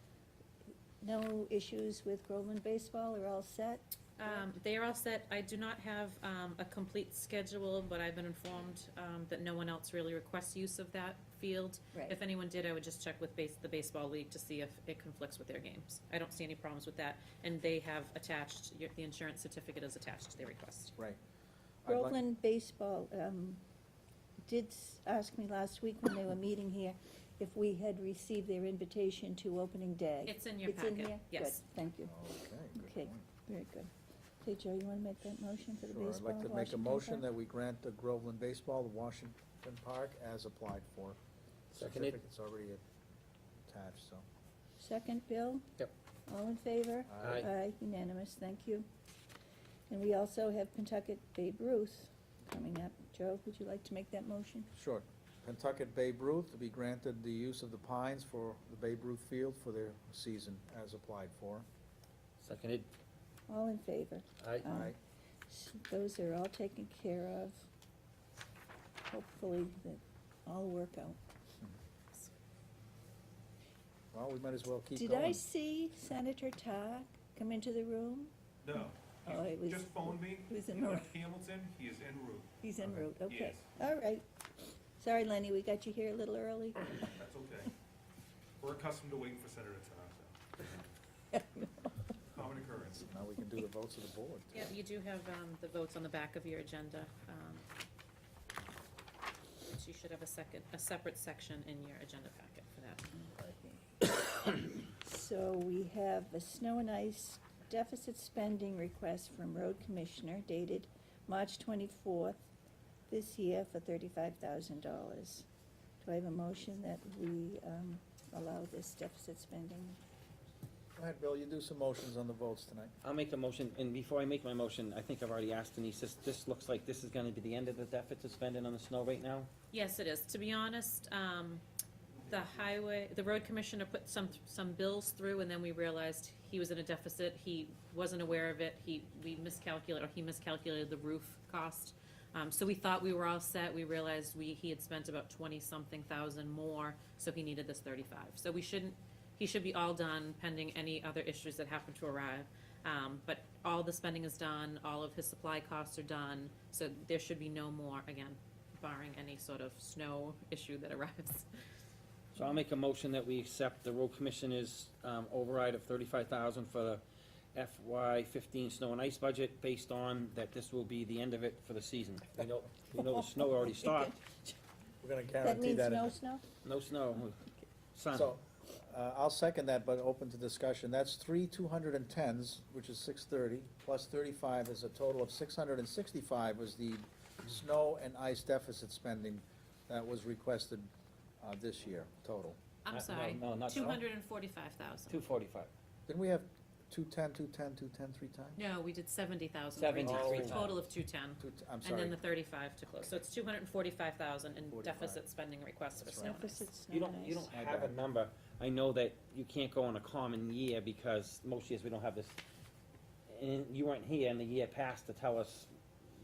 No issues with Groveland Baseball, are all set? Um, they are all set. I do not have, um, a complete schedule, but I've been informed, um, that no one else really requests use of that field. If anyone did, I would just check with base, the baseball league to see if it conflicts with their games. I don't see any problems with that, and they have attached, your- the insurance certificate is attached to their request. Right. I'd like- Groveland Baseball, um, did s- ask me last week when they were meeting here if we had received their invitation to opening day. It's in your It's in packet, here? yes. Good, thank you, Okay, good Okay. point. very good. Okay, Joe, you wanna make that motion for the Sure, I'd baseball? like to make a Washington motion Park? that we grant the Groveland Baseball, the Washington Park, as applied for. Seconded. Certificate's already attached, so. Second, Bill? Yep. All in favor? Aye. Aye, unanimous, thank you. And we also have Pentucket Babe Ruth coming up. Joe, would you like to make that motion? Sure. Pentucket Babe Ruth to be granted the use of the pines for the Babe Ruth Field for their season, as applied for. Seconded. All in favor? Aye. Aye. Aye. S- Those are all taken care of. Hopefully, that all work out. Well, we might as well keep Did going. I see Senator Todd come into the room? No. Oh, it was- He just phoned me. it was in He route. left Hamilton, he is en route. He's en Okay. route, okay. Yes. All right. Sorry, Lenny, we got you here a little early. That's okay. We're accustomed to waiting for Senator Tom, so. Common occurrence. Now we can do the votes of the board. Yeah, you do have, um, the votes on the back of your agenda. um, which You should have a second, a separate section in your agenda packet for that. So we have a snow and ice deficit spending request from road commissioner dated March twenty-fourth this year for thirty-five thousand dollars. Do I have a motion that we, um, allow this deficit spending? Go ahead, Bill, you do some motions on the votes tonight. I'll make the motion, and before I make my motion, I think I've already asked Denise, this, this looks like this is gonna be the end of the deficit spending on the snow right now? Yes, it is. To be honest, um, the highway, the road commissioner put some, some bills through, and then we realized he was in a deficit. He wasn't aware of it. He, we miscalculated, or he miscalculated the roof cost. Um, so we thought we were all set. We realized we, he had spent about twenty-something thousand more, so he needed this thirty-five. So we shouldn't, he should be all done pending any other issues that happen to arrive. Um, but all the spending is done, all of his supply costs are done, so there should be no more, again, barring any sort of snow issue that arrives. So I'll make a motion that we accept the road commissioner's, um, override of thirty-five thousand for the FY fifteen snow and ice budget, based on that this will be the end of it for the season. We know, we know the snow already stopped, We're gonna That guarantee means that. in no the- snow? no snow, sun. So, uh, I'll second that, but open to discussion. That's three two hundred and tens, which is six thirty, plus thirty-five is a total of six hundred and sixty-five was the snow and ice deficit spending that was requested, uh, this year, total. Uh, I'm sorry, no, no, not at two all. hundred and forty-five thousand. Two forty-five. Didn't we have two-ten, two-ten, two-ten, three times? No, we did seventy thousand. 70,000. Total of two-ten, Two, t- I'm and then sorry, the thirty-five to close, so it's two hundred and forty-five thousand in 45. deficit spending requests for That's snow right. and ice. Deficit snow You don't, and you ice. don't have a number, I know that you can't go on a common year because most years we don't have this, and you weren't here in the year past to tell us